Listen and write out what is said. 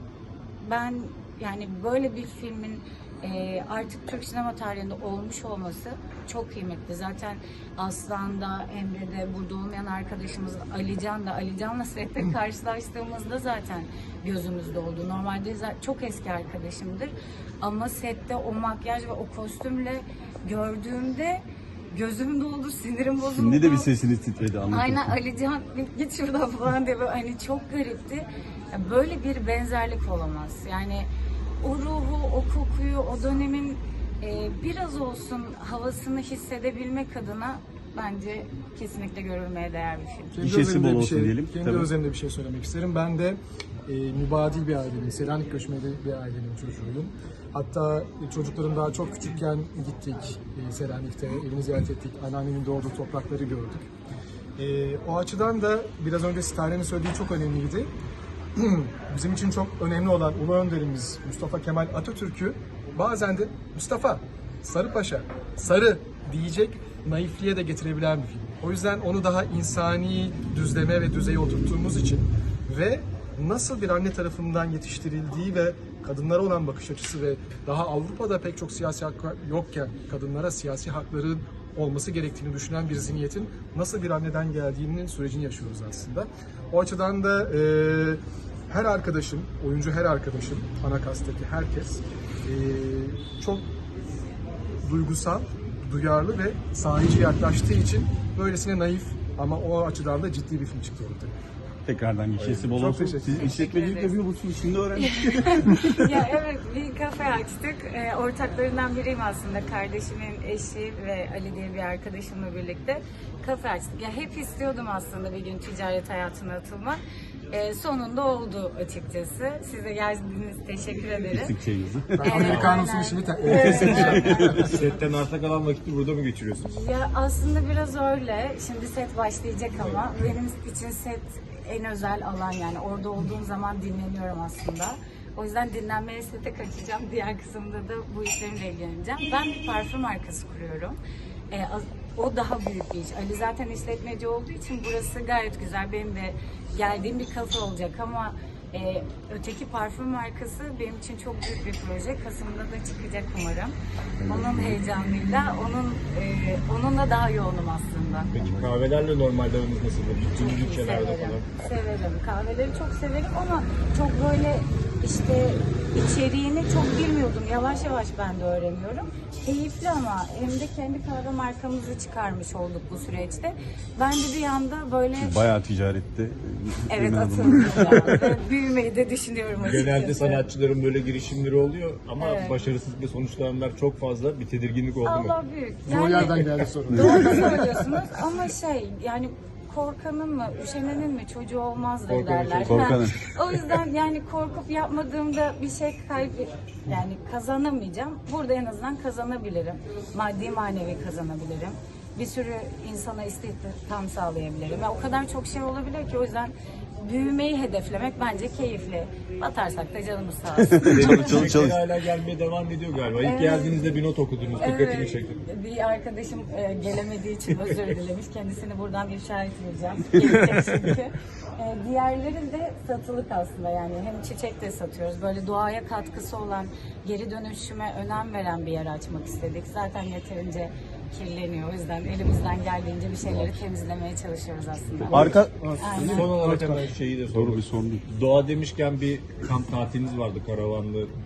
ben yani böyle bir filmin e, artık Türk sinema tarihinde olmuş olması çok kıymetli. Zaten Aslan'da, Emre'de, burada olmayan arkadaşımız Alican da, Alican'la sette karşılaştığımızda zaten gözümüz doldu. Normalde çok eski arkadaşımdır. Ama sette o makyaj ve o kostümle gördüğümde gözüm doldu, sinirim bozuldu. şimdi de bir sesiniz titredi anlatırken. Aynen Alican git şuradan falan diye böyle hani çok garipti. Böyle bir benzerlik olamaz. Yani o ruhu, o kokuyu, o dönemin e, biraz olsun havasını hissedebilmek adına bence kesinlikle görülmeye değer bir film. Kendi Gişesi özelimde bol bir olsun şey, diyelim. Kendi Tabii. özelimde bir şey söylemek isterim. Ben de e, mübadil bir ailenin, Selanik göçmeni bir ailenin çocuğuyum. Hatta e, çocuklarım daha çok küçükken gittik e, Selanik'te, evini ziyaret ettik, anneannemin doğduğu toprakları gördük. E, o açıdan da biraz önce Stare'nin söylediği çok önemliydi. Bizim için çok önemli olan Ulu Önderimiz Mustafa Kemal Atatürk'ü bazen de Mustafa, Sarı Paşa, Sarı diyecek naifliğe de getirebilen bir film. O yüzden onu daha insani düzleme ve düzeye oturttuğumuz için ve nasıl bir anne tarafından yetiştirildiği ve kadınlara olan bakış açısı ve daha Avrupa'da pek çok siyasi hak yokken kadınlara siyasi hakların olması gerektiğini düşünen bir zihniyetin nasıl bir anneden geldiğinin sürecini yaşıyoruz aslında. O açıdan da e, her arkadaşım, oyuncu her arkadaşım, ana kastaki herkes e, çok duygusal, duyarlı ve sahici yaklaştığı için böylesine naif ama o açıdan da ciddi bir film çıktı ortaya. Tekrardan gişesi bol Çok olsun. teşekkür Siz ederim. işletmecilik yapıyor musunuz? Şimdi öğrendik. ya evet bir kafe açtık. Ee, ortaklarından biriyim aslında. Kardeşimin eşi ve Ali diye bir arkadaşımla birlikte kafe açtık. Ya hep istiyordum aslında bir gün ticaret hayatına atılmak. Ee, sonunda oldu açıkçası. Size geldiniz teşekkür ederim. İstik çayınızı. Ben Amerikanos'un te- Evet, aynen. Setten arta kalan vakiti burada mı geçiriyorsunuz? Ya aslında biraz öyle. Şimdi set başlayacak ama benim için set en özel alan yani. Orada olduğum zaman dinleniyorum aslında. O yüzden dinlenmeye sete kaçacağım. Diğer kısımda da bu işlerimle ilgileneceğim. Ben bir parfüm markası kuruyorum. Az- o daha büyük bir iş. Ali zaten işletmeci olduğu için burası gayet güzel. Benim de geldiğim bir kafe olacak ama e, öteki parfüm markası benim için çok büyük bir proje. Kasım'da da çıkacak umarım. Onun heyecanıyla, onun e, onunla daha yoğunum aslında. Peki kahvelerle normalde aranız nasıldır? Bütün ülkelerde severim. falan. Severim. Kahveleri çok severim ama çok böyle işte içeriğini çok bilmiyordum. Yavaş yavaş ben de öğreniyorum. Keyifli ama hem de kendi kahve markamızı çıkarmış olduk bu süreçte. Ben de bir anda böyle Bayağı ticarette. evet Emel Hanım. atıldım. Ve büyümeyi de düşünüyorum açıkçası. Genelde sanatçıların böyle girişimleri oluyor ama Evet. başarısız ve sonuçlananlar çok fazla. Bir tedirginlik oldu mu? Allah büyük. Zor yerden geldi soru. Doğru söylüyorsunuz ama şey yani korkanın mı, üşenenin mi çocuğu olmaz Korkanın derler. çocuğu. Korkanın. O yüzden yani korkup yapmadığımda bir şey kaybı yani kazanamayacağım. Burada en azından kazanabilirim. Maddi manevi kazanabilirim. Bir sürü insana istihdam sağlayabilirim. Ya o kadar çok şey olabilir ki o yüzden büyümeyi hedeflemek bence keyifli. Batarsak da canımız sağ olsun. Çalış, çalış, çalış. Hala gelmeye devam ediyor galiba. İlk Evet. geldiğinizde bir not okudunuz. Dikkatimi Evet, çekti. bir arkadaşım e, gelemediği için özür dilemiş. Kendisini buradan ifşa etmeyeceğim. Gelecek çünkü. E, diğerleri de satılık aslında yani hem çiçek de satıyoruz. Böyle doğaya katkısı olan, geri dönüşüme önem veren bir yer açmak istedik. Zaten yeterince kirleniyor. O yüzden elimizden geldiğince bir şeyleri temizlemeye çalışıyoruz aslında. Arka... Aynen. Son olarak hemen şeyi de Doğru sorayım. bir sorun değil. Doğa demişken bir kamp tatiliniz vardı karavanlı.